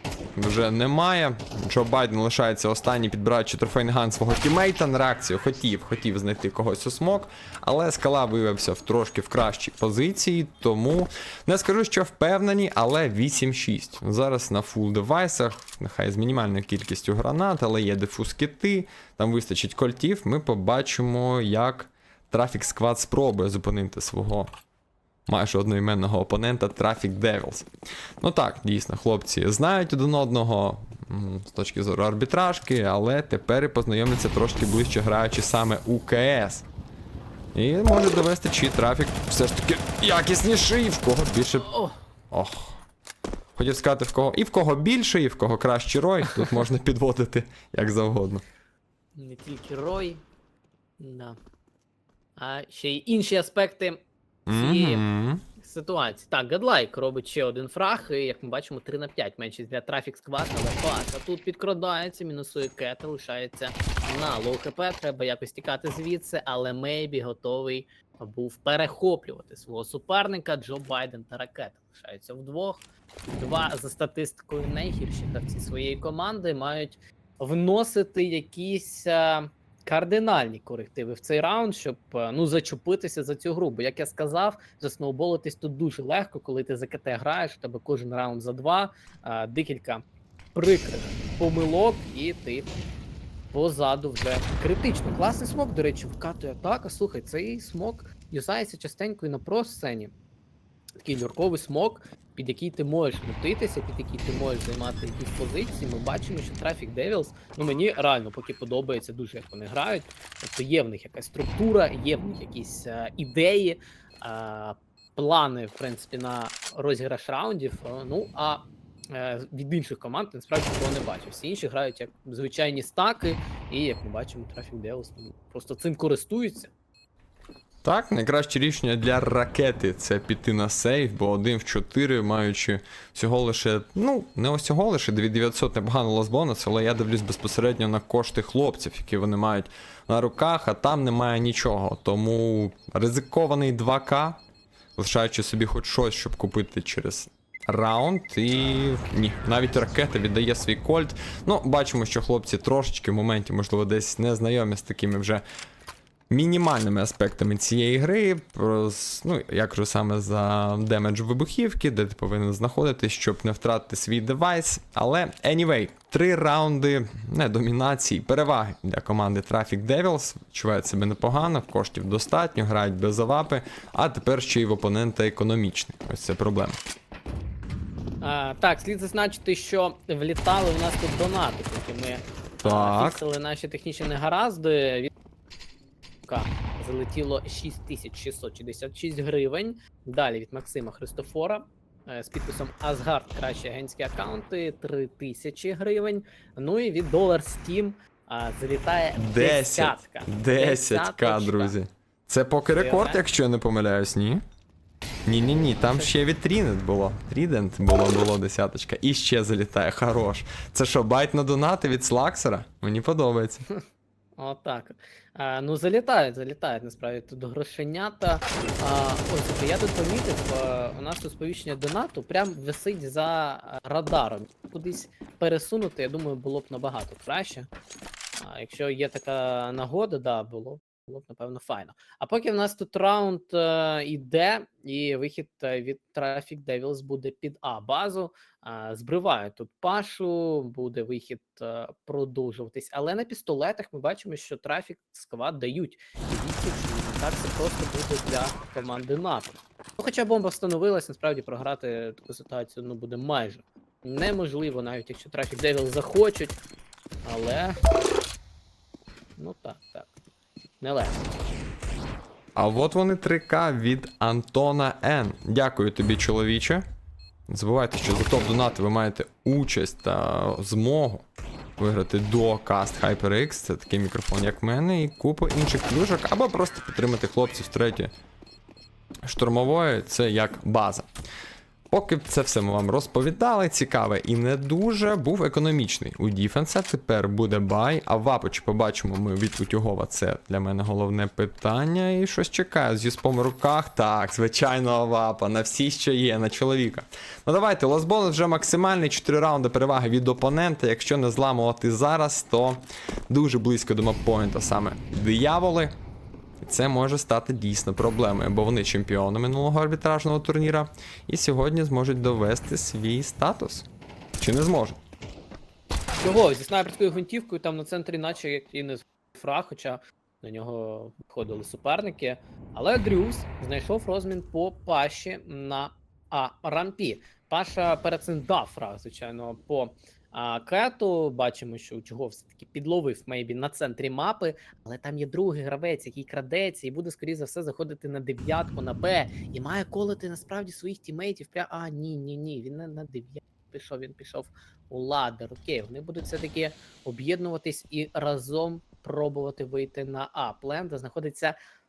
Вже немає. Джо Байден лишається останній, підбираючи трофейний ган свого тімейта. На реакцію хотів, хотів знайти когось у смок, але скала виявився в трошки в кращій позиції, тому не скажу, що впевнені, але 8-6. Зараз на фул девайсах, нехай з мінімальною кількістю гранат, але є дефуз кити, там вистачить кольтів. Ми побачимо, як Трафік Сквад спробує зупинити свого майже одноіменного опонента Traffic Devils. Ну так, дійсно, хлопці знають один одного з точки зору арбітражки, але тепер і познайомляться трошки ближче граючи саме у КС. І може довести, чи трафік все ж таки якісніший, і в кого більше. Ох. Хотів сказати, в кого. І в кого більше, і в кого кращий рой. Тут можна підводити як завгодно. не тільки Рой. Да. А ще й інші аспекти цієї Мгм. ситуації. Так, Гадлайк робить ще один фраг, і як ми бачимо, 3 на 5 меншість для Traffic Squad, але Паша тут підкрадається, мінусує кета, лишається на лоу хп, треба якось тікати звідси, але Мейбі готовий був перехоплювати свого суперника. Джо Байден та ракета лишаються вдвох. Два за статистикою найгірші гравці своєї команди мають вносити якісь. е, Кардинальні корективи в цей раунд, щоб е, ну зачепитися за цю гру. Бо як я сказав, засноуболитись тут дуже легко, коли ти за КТ граєш, у тебе кожен раунд за два, а, декілька прикрих помилок, і ти позаду вже критично. Класний смок, до речі, вкатує атака. Слухай, цей смок юзається частенько і на про-сцені. Такий люрковий смок, під який ти можеш мутитися, під який ти можеш займати якісь позиції. Ми бачимо, що Traffic Devils, ну мені реально поки подобається дуже, як вони грають. Тобто є в них якась структура, є в них якісь е, ідеї, е, плани, в принципі, на розіграш раундів. Е, Ну а від інших команд насправді такого не бачив. Всі інші грають як звичайні стаки, і як ми бачимо, Traffic Devils ну, просто цим користуються. Так, найкраще рішення для ракети це піти на сейф, бо 1 в 4, маючи всього лише, ну, не всього лише 2900 непогано лосбонус, але я дивлюсь безпосередньо на кошти хлопців, які вони мають на руках, а там немає нічого. Тому ризикований 2К, лишаючи собі хоч щось, щоб купити через раунд. І ні, навіть ракета віддає свій кольт. Ну, бачимо, що хлопці трошечки в моменті, можливо, десь не знайомі з такими вже мінімальними аспектами цієї гри. Про, ну, я кажу саме за демедж вибухівки, де ти повинен знаходитись, щоб не втратити свій девайс. Але anyway, три раунди не домінації, переваги для команди Traffic Devils. Відчувають себе непогано, коштів достатньо, грають без авапи, а тепер ще й в опонента економічний. Ось це проблема. А, так, слід зазначити, що влітали у нас тут донати, поки ми Так. фіксили наші технічні негаразди. Ка залетіло 6666 гривень. Далі від Максима Христофора е, з підписом Асгард кращі агентські аккаунти 3000 гривень. Ну і від Dollar Steam залітає 10. десятка. 10к, друзі. Це поки рекорд, якщо я не помиляюсь, ні? Ні, ні, ні, там ще від Трінет було. Трідент було, було десяточка. І ще залітає, хорош. Це що, байт на донати від Слаксера? Мені подобається. Отак. А, ну, залітають, залітають насправді тут грошенята. А, ось я тут помітив, а, у нас тут сповіщення донату прям висить за а, радаром. Кудись пересунути, я думаю, було б набагато краще. А, якщо є така нагода, да, було, було б напевно файно. А поки в нас тут раунд е, іде, і вихід е, від Traffic Devils буде під А базу. А, Збривають тут пашу, буде вихід е, продовжуватись. Але на пістолетах ми бачимо, що трафік сквад дають і так це просто буде для команди НАТО. Ну, хоча бомба встановилась, насправді програти таку ситуацію ну, буде майже неможливо, навіть якщо трафік Девіл захочуть. Але. Ну так. Нелегко. А от вони 3К від Антона Н. Дякую тобі, чоловіче. Не забувайте, що за топ-донати ви маєте участь та змогу виграти до Cast HyperX, це такий мікрофон, як в мене, і купу інших плюшок, або просто підтримати хлопців з третьої штурмової, це як база. Поки це все ми вам розповідали, цікаве і не дуже, був економічний у Діфенса. Тепер буде бай. А вапу чи побачимо ми від Утюгова. Це для мене головне питання. І щось чекаю. З юспом в руках. Так, звичайно, вапа. На всі, що є, на чоловіка. Ну давайте, лосбонус вже максимальний. 4 раунди переваги від опонента. Якщо не зламувати зараз, то дуже близько до маппоінта саме дияволи. І це може стати дійсно проблемою, бо вони чемпіони минулого арбітражного турніра і сьогодні зможуть довести свій статус. Чи не зможуть? Чого? Зі снайперською гвинтівкою там на центрі, наче як і не з фра, хоча на нього виходили суперники. Але Дрюс знайшов розмін по паші на а, рампі. Паша перед цим дав фраг, звичайно, по а, кету. Бачимо, що чого все-таки підловив мейбі на центрі мапи, але там є другий гравець, який крадеться, і буде, скоріше за все, заходити на дев'ятку, на Б, і має колити насправді своїх тімейтів. Пря... А, ні, ні, ні, він не на дев'ятку пішов, він пішов у ладер. Окей, вони будуть все-таки об'єднуватись і разом пробувати вийти на А. Плен, де знаходиться